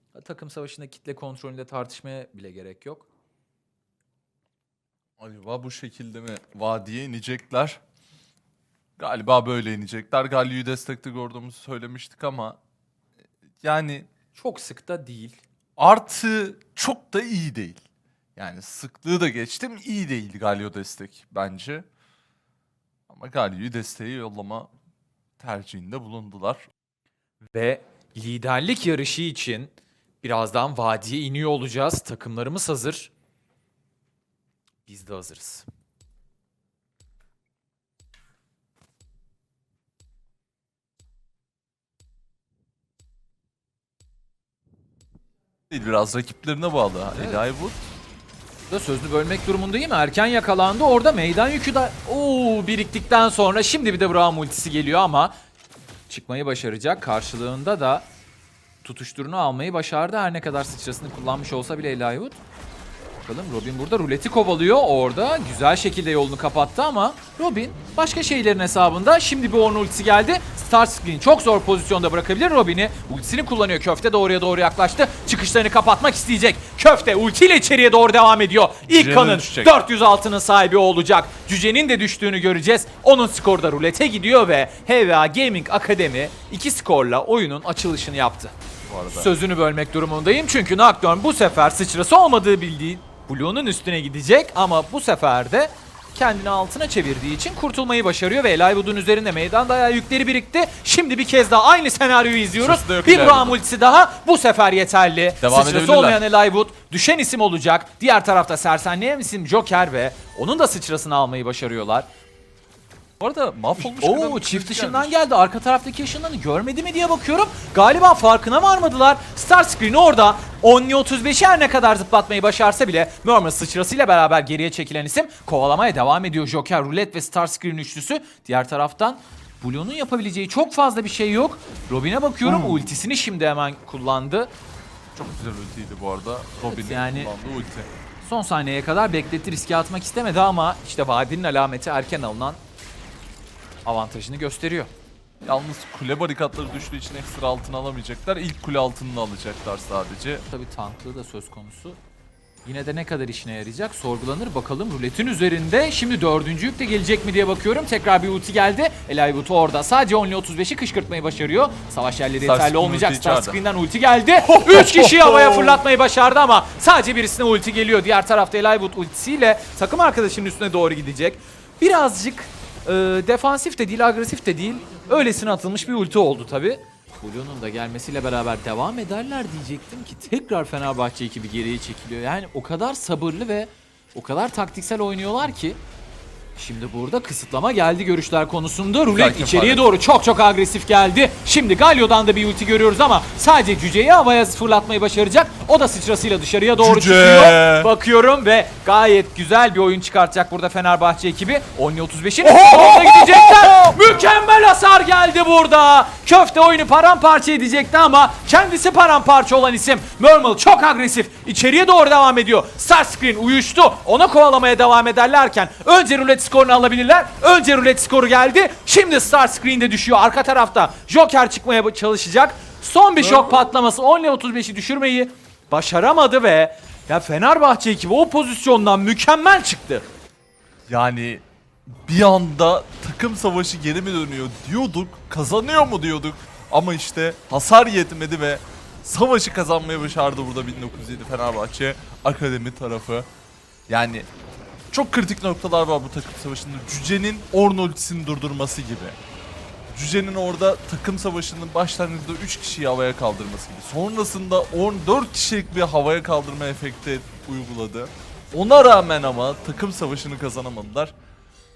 takım savaşında kitle kontrolünde tartışmaya bile gerek yok. Acaba bu şekilde mi vadiye inecekler? Galiba böyle inecekler. Galio'yu destekte gördüğümüzü söylemiştik ama yani Çok sık da değil. artı çok da iyi değil. Yani sıklığı da geçtim iyi değil Galio destek bence. Ama Galio'yu desteğe yollama tercihinde bulundular. Ve liderlik yarışı için birazdan vadiye iniyor olacağız. Takımlarımız hazır. Biz de hazırız. Değil biraz rakiplerine bağlı. Evet. Eli Wood da sözünü bölmek durumundayım. Erken yakalandı. Orada meydan yükü de Oo, biriktikten sonra şimdi bir de Braum ultisi geliyor ama çıkmayı başaracak. Karşılığında da tutuşturunu almayı başardı. Her ne kadar sıçrasını kullanmış olsa bile Eli Wood. Bakalım Robin burada ruleti kovalıyor. Orada güzel şekilde yolunu kapattı ama Robin başka şeylerin hesabında. Şimdi bir onun ultisi geldi. Starscreen çok zor pozisyonda bırakabilir Robin'i. Ultisini kullanıyor. Köfte doğruya doğru yaklaştı. Çıkışlarını kapatmak isteyecek. Köfte ultiyle içeriye doğru devam ediyor. İlk kanın düşecek. 400 altının sahibi olacak. Cüce'nin de düştüğünü göreceğiz. Onun skoru da rulete gidiyor ve HVA Gaming Akademi iki skorla oyunun açılışını yaptı. bu arada. Sözünü bölmek durumundayım çünkü Nocturne bu sefer sıçrası olmadığı bildiği Blue'nun üstüne gidecek ama bu sefer de kendini altına çevirdiği için kurtulmayı başarıyor ve Eliwood'un üzerinde meydan dayağı yükleri birikti. Şimdi bir kez daha aynı senaryoyu izliyoruz. Bir. Braum ultisi daha bu sefer yeterli. Devam Sıçrası olmayan Eliwood düşen isim olacak. Diğer tarafta sersenleyen isim Joker ve onun da sıçrasını almayı başarıyorlar. Bu arada mahvolmuş Oo çift ışından geldi. Arka taraftaki ışınlarını görmedi mi diye bakıyorum. Galiba farkına varmadılar. Starscreen orada. Only 35'i her ne kadar zıplatmayı başarsa bile Murmur sıçrasıyla beraber geriye çekilen isim kovalamaya devam ediyor. Joker, Roulette ve Starscreen üçlüsü. Diğer taraftan Blue'nun yapabileceği çok fazla bir şey yok. Robin'e bakıyorum. Hmm. Ultisini şimdi hemen kullandı. Çok güzel ultiydi bu arada. Robin'in yani- kullandığı ulti. Son saniyeye kadar bekletti. Riske atmak istemedi ama işte vadinin alameti erken alınan avantajını gösteriyor. Yalnız kule barikatları düştüğü için ekstra altın alamayacaklar. İlk kule altınını alacaklar sadece. Tabii tanklığı da söz konusu. Yine de ne kadar işine yarayacak sorgulanır bakalım ruletin üzerinde. Şimdi dördüncü yük de gelecek mi diye bakıyorum. Tekrar bir ulti geldi. Elay Butu orada. Sadece Only 35'i kışkırtmayı başarıyor. Savaş yerleri yeterli olmayacak. Starscreen'den ulti geldi. Üç kişiyi havaya fırlatmayı başardı ama sadece birisine ulti geliyor. Diğer tarafta But ultisiyle takım arkadaşının üstüne doğru gidecek. Birazcık e, defansif de değil, agresif de değil. Öylesine atılmış bir ulti oldu tabii. Blue'nun da gelmesiyle beraber devam ederler diyecektim ki tekrar Fenerbahçe ekibi geriye çekiliyor. Yani o kadar sabırlı ve o kadar taktiksel oynuyorlar ki Şimdi burada kısıtlama geldi görüşler konusunda. Rulet içeriye doğru çok çok agresif geldi. Şimdi Galio'dan da bir ulti görüyoruz ama sadece Cüce'yi havaya fırlatmayı başaracak. O da sıçrasıyla dışarıya doğru Cüce! çıkıyor. Bakıyorum ve gayet güzel bir oyun çıkartacak burada Fenerbahçe ekibi. Only 35'in orada gidecekler. Mükemmel hasar geldi burada. Köfte oyunu paramparça edecekti ama kendisi paramparça olan isim Murmel çok agresif. İçeriye doğru devam ediyor. Starscreen uyuştu. Ona kovalamaya devam ederlerken önce rulet skorunu alabilirler. Önce rulet skoru geldi. Şimdi Starscreen de düşüyor arka tarafta. Joker çıkmaya çalışacak. Son bir şok patlaması Only 35'i düşürmeyi başaramadı ve ya Fenerbahçe ekibi o pozisyondan mükemmel çıktı. Yani bir anda takım savaşı geri mi dönüyor diyorduk. Kazanıyor mu diyorduk. Ama işte hasar yetmedi ve savaşı kazanmayı başardı burada 1907 Fenerbahçe Akademi tarafı. Yani çok kritik noktalar var bu takım savaşında. Cüce'nin Orn durdurması gibi. Cüce'nin orada takım savaşının başlangıcında 3 kişiyi havaya kaldırması gibi. Sonrasında 14 kişilik bir havaya kaldırma efekti uyguladı. Ona rağmen ama takım savaşını kazanamadılar.